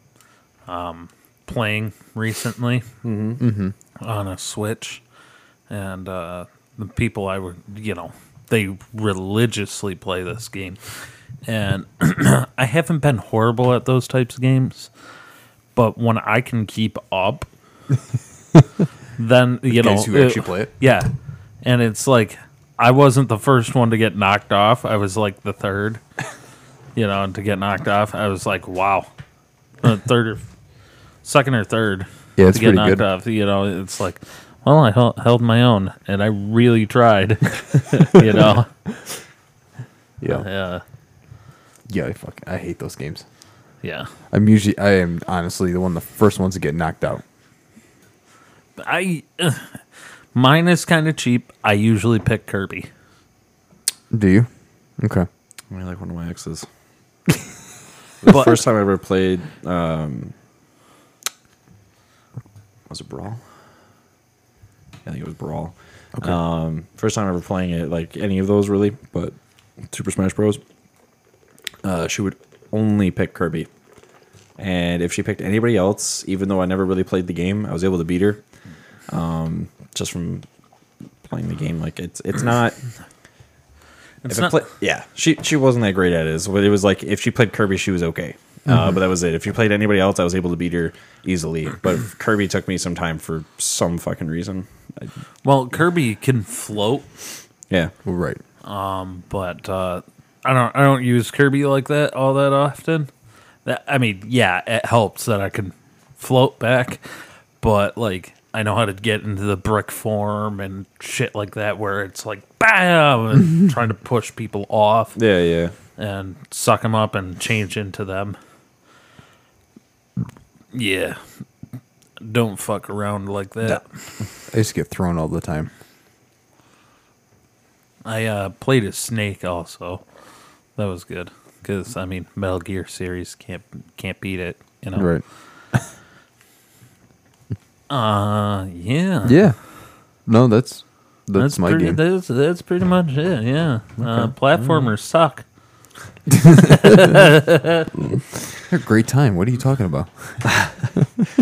um, playing recently on a Switch, and uh, the people I were, you know, they religiously play this game. And I haven't been horrible at those types of games, but when I can keep up, then, you know. guys who actually play it? Yeah. And it's like, I wasn't the first one to get knocked off, I was like the third you know, to get knocked off. I was like, wow, Uh, third or second or third. Yeah, it's to get pretty good. off. You know, it's like, well, I hel- held my own, and I really tried. you know, Yeah. yeah, Yeah, I fuck. I hate those games. yeah. I'm usually, I am honestly the one, of the first ones to get knocked out. I ugh. mine is kind of cheap. I usually pick Kirby. Do you? Okay. I mean, like one of my exes. But First time I ever played um, was it Brawl? I think it was Brawl. Um, first time ever playing it, like any of those really, but Super Smash Bros. Uh, she would only pick Kirby, and if she picked anybody else, even though I never really played the game, I was able to beat her um, just from playing the game. Like it's it's not it's if it not, play- yeah, she she wasn't that great at it. But it was like if she played Kirby, she was okay. Uh, Mm-hmm. but that was it. If you played anybody else, I was able to beat her easily. But Kirby took me some time for some fucking reason. I, well, Kirby can float, yeah, Right. but uh, I don't. I don't use Kirby like that all that often. That I mean, yeah, it helps that I can float back, but like I know how to get into the brick form and shit like that, where it's like bam and trying to push people off. yeah, yeah. and suck them up and change into them. Yeah. Don't fuck around like that. I used to get thrown all the time. I uh, played a snake also. That was good because I mean Metal Gear series can't can't beat it. You know. Right. Uh, yeah. Yeah. No, that's that's, That's, my pretty, game. That's, that's pretty much it. Yeah. Uh, platformers suck. Had a great time. What are you talking about?